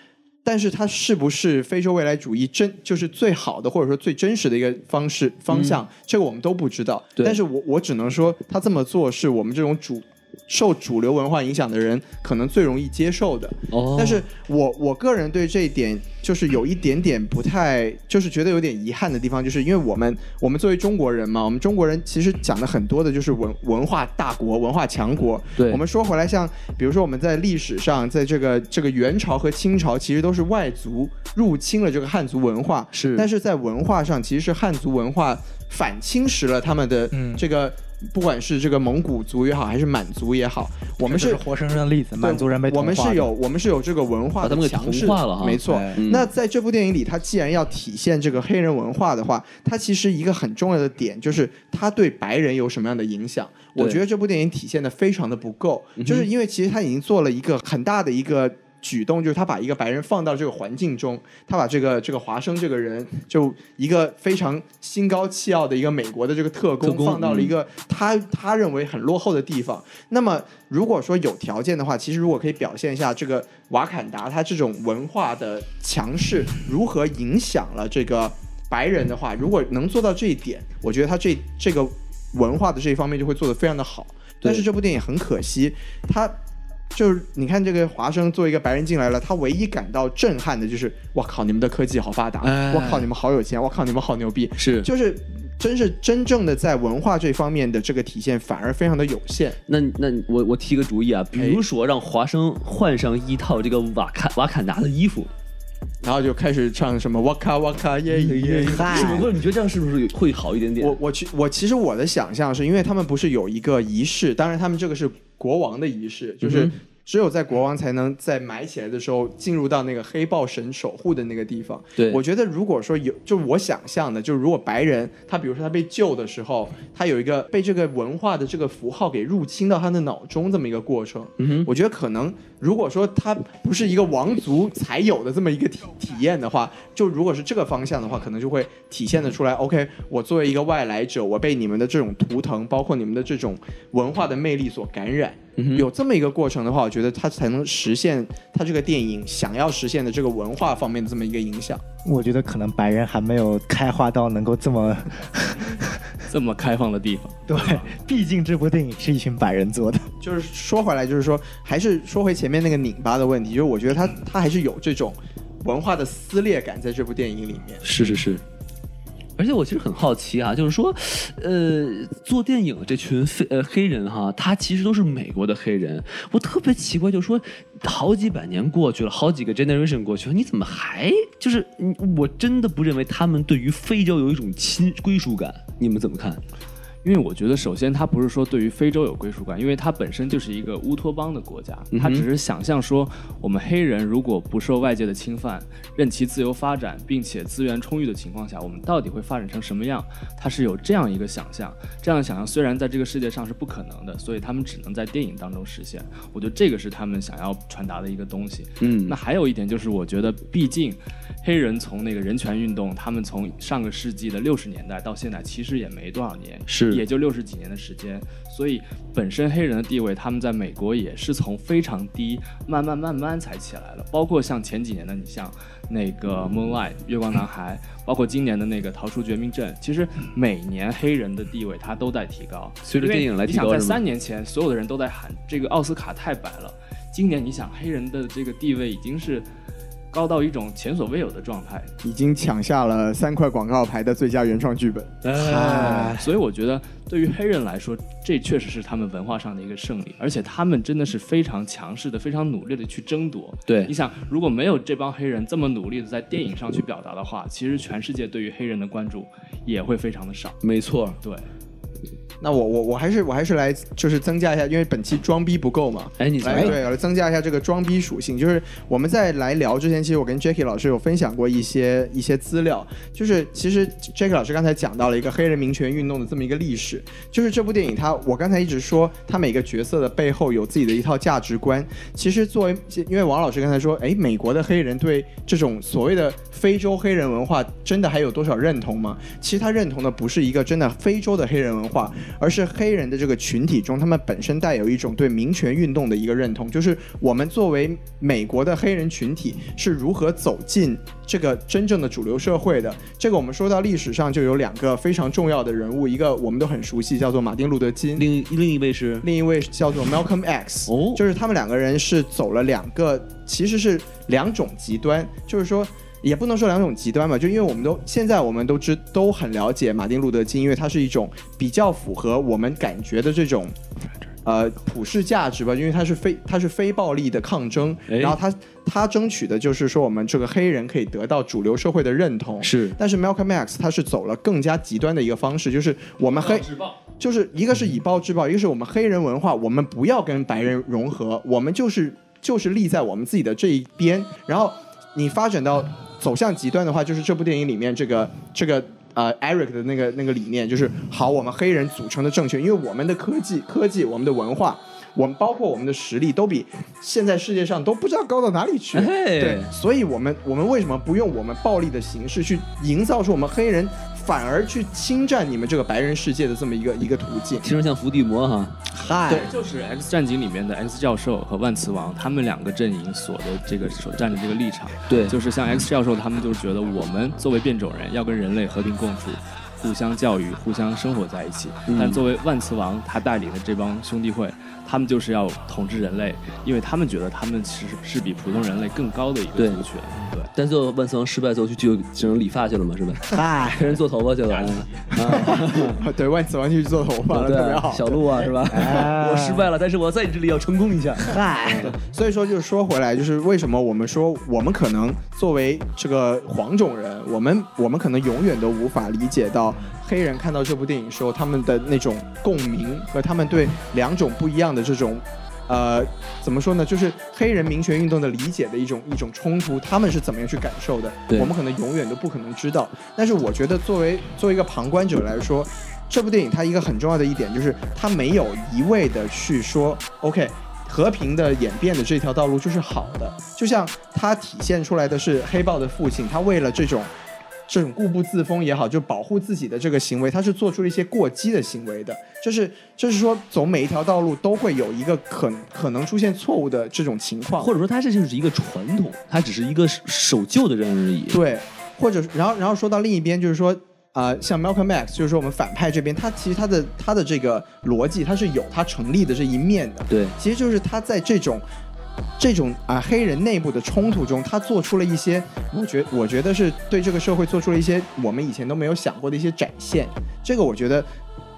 但是它是不是非洲未来主义真就是最好的，或者说最真实的一个方式方向，这个我们都不知道。对但是我我只能说，他这么做是我们这种主受主流文化影响的人可能最容易接受的。哦但是我我个人对这一点就是有一点点不太，就是觉得有点遗憾的地方，就是因为我们我们作为中国人嘛，我们中国人其实讲的很多的就是文文化大国、文化强国。对我们说回来像，比如说我们在历史上，在这个这个元朝和清朝，其实都是外族入侵了这个汉族文化，是但是在文化上，其实是汉族文化反侵蚀了他们的嗯这个。不管是这个蒙古族也好，还是满族也好，我我们是活生生的例子，对满族人被我们同化是的有我们是有这个文化把他的们给强同势化了哈没错哎。嗯那在这部电影里，它既然要体现这个黑人文化的话，它其实一个很重要的点就是它对白人有什么样的影响。我对嗯觉得这部电影体现的非常的不够，就是因为其实它已经做了一个很大的一个。举动就是他把一个白人放到这个环境中，他把这个这个华生这个人，就一个非常心高气傲的一个美国的这个特工特工嗯放到了一个他他认为很落后的地方。那么如果说有条件的话，其实如果可以表现一下这个瓦坎达它这种文化的强势如何影响了这个白人的话，如果能做到这一点，我觉得他这这个文化的这一方面就会做得非常的好。对但是这部电影很可惜，他就是你看这个华生作为一个白人进来了，他唯一感到震撼的就是，我靠，你们的科技好发达，哎我靠，你们好有钱，我靠，你们好牛逼，是就是真是真正的在文化这方面的这个体现反而非常的有限。那那我我提个主意啊，比哎如说让华生换上一套这个瓦坎瓦坎达的衣服，然后就开始唱什么哇咔哇咔耶耶耶。是不是？你觉得这样是不是会好一点点？哎我我其我其实我的想象是因为他们不是有一个仪式，当然他们这个是国王的仪式，就是只有在国王才能在埋起来的时候进入到那个黑豹神守护的那个地方。对我觉得如果说有，就是我想象的，就是如果白人他比如说他被救的时候，他有一个被这个文化的这个符号给入侵到他的脑中这么一个过程。嗯哼我觉得可能如果说他不是一个王族才有的这么一个体体验的话，就如果是这个方向的话，可能就会体现的出来。OK，我作为一个外来者，我被你们的这种图腾，包括你们的这种文化的魅力所感染。嗯有这么一个过程的话，我觉得它才能实现它这个电影想要实现的这个文化方面的这么一个影响。我觉得可能白人还没有开化到能够这 么这么开放的地方。对，毕竟这部电影是一群白人做的。就是说回来，就是说，还是说回前面那个拧巴的问题，就是我觉得它它还是有这种文化的撕裂感在这部电影里面。是是是。而且我其实很好奇啊，就是说，呃，做电影这群非呃黑人哈，他其实都是美国的黑人。我特别奇怪，就是说，好几百年过去了，好几个 generation 过去了，你怎么还就是你？我真的不认为他们对于非洲有一种亲归属感。你们怎么看？因为我觉得，首先它不是说对于非洲有归属感，因为它本身就是一个乌托邦的国家，它只是想象说，我们黑人如果不受外界的侵犯，任其自由发展，并且资源充裕的情况下，我们到底会发展成什么样？它是有这样一个想象，这样的想象虽然在这个世界上是不可能的，所以他们只能在电影当中实现。我觉得这个是他们想要传达的一个东西。嗯那还有一点就是，我觉得毕竟黑人从那个人权运动，他们从上个世纪的六十年代到现在，其实也没多少年，是也就六十几年的时间。所以本身黑人的地位，他们在美国也是从非常低，慢慢慢慢才起来了。包括像前几年的，你像那个 Moonlight 月光男孩，包括今年的那个逃出绝命镇，其实每年黑人的地位他都在提高。随着电影来提高因为你想在是吗三年前，所有的人都在喊这个奥斯卡太白了。今年你想黑人的这个地位已经是高到一种前所未有的状态，已经抢下了三块广告牌的最佳原创剧本。啊哎，所以我觉得对于黑人来说，这确实是他们文化上的一个胜利，而且他们真的是非常强势的、非常努力的去争夺。对你想，如果没有这帮黑人这么努力的在电影上去表达的话，其实全世界对于黑人的关注也会非常的少。没错，对，那我我我还是我还是来就是增加一下，因为本期装逼不够嘛。哎，你来来，对，来增加一下这个装逼属性。就是我们在来聊之前，其实我跟 Jackie 老师有分享过一些一些资料。就是其实 Jackie 老师刚才讲到了一个黑人民权运动的这么一个历史。就是这部电影它，我刚才一直说，它每个角色的背后有自己的一套价值观。其实作为，因为王老师刚才说，哎，美国的黑人对这种所谓的非洲黑人文化真的还有多少认同吗？其实他认同的不是一个真的非洲的黑人文化，而是黑人的这个群体中，他们本身带有一种对民权运动的一个认同，就是我们作为美国的黑人群体是如何走进这个真正的主流社会的。这个我们说到历史上就有两个非常重要的人物，一个我们都很熟悉，叫做马丁路德金，另另一位是另一位叫做 Malcolm X，哦就是他们两个人是走了两个，其实是两种极端，就是说。也不能说两种极端吧，就因为我们都现在我们都知都很了解马丁路德金，因为他是一种比较符合我们感觉的这种，呃普世价值吧，因为他是非他是非暴力的抗争，哎然后他他争取的就是说我们这个黑人可以得到主流社会的认同，是但是 Malcolm X 他是走了更加极端的一个方式，就是我们黑就是一个是以暴制暴，一个是我们黑人文化，我们不要跟白人融合，我们就是就是立在我们自己的这一边。然后你发展到走向极端的话，就是这部电影里面这个这个呃 Eric 的那个那个理念，就是好，我们黑人组成的政权，因为我们的科技、科技、我们的文化。我们包括我们的实力都比现在世界上都不知道高到哪里去，哎对，所以我们我们为什么不用我们暴力的形式去营造出我们黑人反而去侵占你们这个白人世界的这么一个一个途径？听着像伏地魔哈，嗨就是 X 战警里面的 X 教授和万磁王他们两个阵营所的这个所站的这个立场，对就是像 X 教授他们就是觉得我们作为变种人要跟人类和平共处。互相教育，互相生活在一起。嗯但作为万磁王，他带领的这帮兄弟会，他们就是要统治人类，因为他们觉得他们其实是比普通人类更高的一个对嗯族群。对，但最后万磁王失败之后去就只能理发去了嘛，是 吧？嗨，黑人做头发去了，哎 对，万磁王去做头发了，特别好。小鹿啊，是吧？哎 我失败了，但是我在你这里要成功一下。嗨，所以说，就是说回来，就是为什么我们说我们可能作为这个黄种人，我们我们可能永远都无法理解到黑人看到这部电影时候他们的那种共鸣和他们对两种不一样的这种。呃，怎么说呢？就是黑人民权运动的理解的一种一种冲突，他们是怎么样去感受的？对我们可能永远都不可能知道。但是我觉得，作为作为一个旁观者来说，这部电影它一个很重要的一点就是，它没有一味的去说 OK。和平的演变的这条道路就是好的，就像它体现出来的是黑豹的父亲，他为了这种这种固步自封也好，就保护自己的这个行为，他是做出了一些过激的行为的。就是就是说，走每一条道路都会有一个可可能出现错误的这种情况，或者说他这就是一个传统，他只是一个守旧的人而已。对，或者是然后然后说到另一边，就是说，呃，像 Malcolm X，就是说我们反派这边，他其实他的他的这个逻辑，他是有他成立的这一面的。对其实就是他在这种这种啊、黑人内部的冲突中，他做出了一些，我觉我觉得是对这个社会做出了一些我们以前都没有想过的一些展现。这个我觉得。